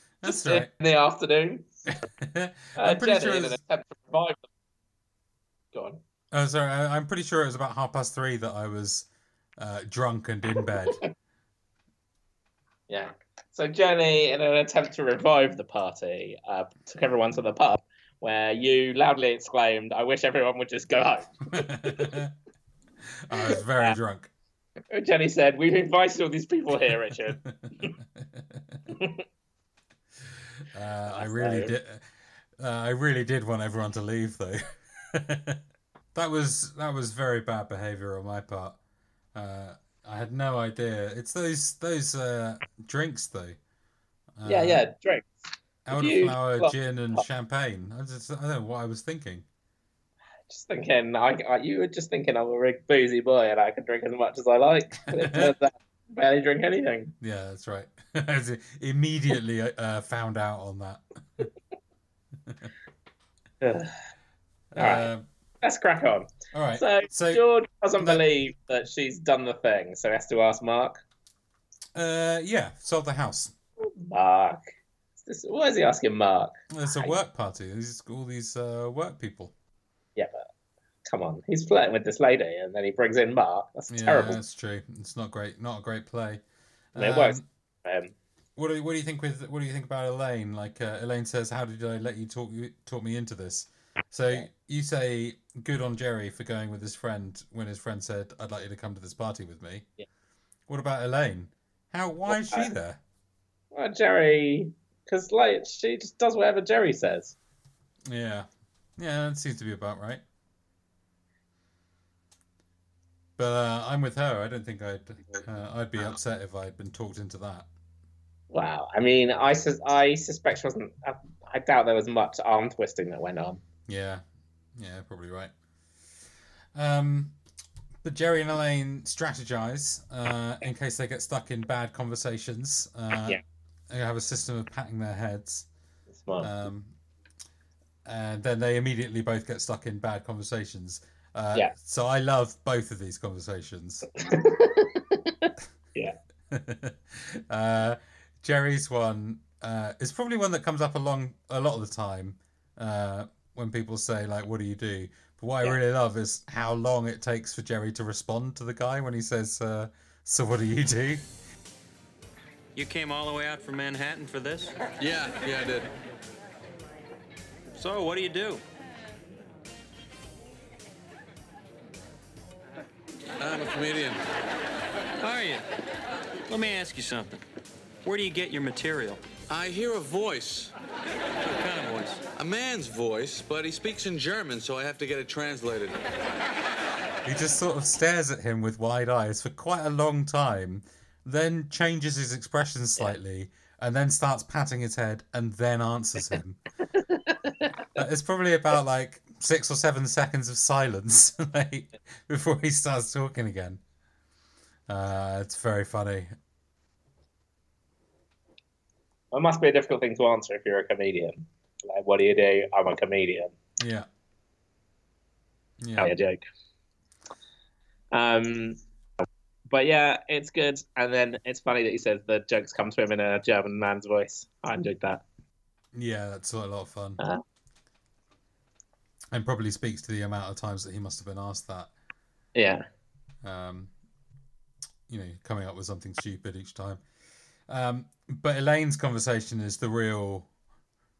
That's Just right. in the afternoon, uh, I'm pretty Jenny sure in it's- an attempt to revive them. Go on. Oh, sorry, I, I'm pretty sure it was about half past three that I was uh, drunk and in bed. Yeah. So Jenny, in an attempt to revive the party, uh, took everyone to the pub, where you loudly exclaimed, "I wish everyone would just go home." I was very drunk. Jenny said, "We've invited all these people here, Richard." Uh, I really Same. did. Uh, I really did want everyone to leave, though. that was that was very bad behaviour on my part. Uh, I had no idea. It's those those uh, drinks, though. Uh, yeah, yeah, drink. you- Elderflower, well- uh, gin, and champagne. I just I don't know what I was thinking. Just thinking, I, I, you were just thinking I'm a big boozy boy and I can drink as much as I like. But it turns out I barely drink anything. Yeah, that's right. I was immediately uh, found out on that. Ugh. All right. Uh, Let's crack on. all right. So, So- George doesn't No. believe that she's done the thing, so he has to ask Mark. Uh, yeah, sold the house. Mark, Is this- why is he asking Mark? It's a Right. work party. These all these uh, work people. Come on, he's flirting with this lady, and then he brings in Mark. That's Yeah, terrible. that's true. It's not great. Not a great play. Um, And it works. for him. What do you, what do you think with what do you think about Elaine? Like uh, Elaine says, "How did I let you talk you talk me into this?" So you say, "Good on Jerry for going with his friend." When his friend said, "I'd like you to come to this party with me." Yeah. What about Elaine? How? Why is she there? Well, Jerry, because like she just does whatever Jerry says. Yeah, yeah, that seems to be about right. But uh, I'm with her. I don't think I'd uh, I'd Uh-huh. be upset if I'd been talked into that. Wow. I mean, I sus- I suspect she wasn't. I, I doubt there was much arm twisting that went on. Yeah, yeah, probably right. Um, but Jerry and Elaine strategize uh, in case they get stuck in bad conversations. Uh, Yeah. They have a system of patting their heads, Smart. um, and then they immediately both get stuck in bad conversations. Uh, Yeah. So I love both of these conversations. Yeah. uh, Jerry's one uh, is probably one that comes up along a lot of the time uh, when people say like, "What do you do?" But what Yeah. I really love is how long it takes for Jerry to respond to the guy when he says, uh, "So what do you do?" You came all the way out from Manhattan for this? Yeah, yeah, I did. So, what do you do? I'm a comedian. Are you? Let me ask you something. Where do you get your material? I hear a voice, What kind of voice? a man's voice, but he speaks in German, so I have to get it translated. He just sort of stares at him with wide eyes for quite a long time, then changes his expression slightly, and then starts patting his head and then answers him. Uh, it's probably about like six or seven seconds of silence like, before he starts talking again. Uh, it's very funny. It must be a difficult thing to answer if you're a comedian. Like, what do you do? I'm a comedian. Yeah. Tell you Yeah. a joke. Um, but yeah, it's good. And then it's funny that he says the jokes come to him in a German man's voice. I enjoyed that. Yeah, that's a lot of fun. Uh-huh. And probably speaks to the amount of times that he must have been asked that. Yeah, um, you know, coming up with something stupid each time. Um, but Elaine's conversation is the real,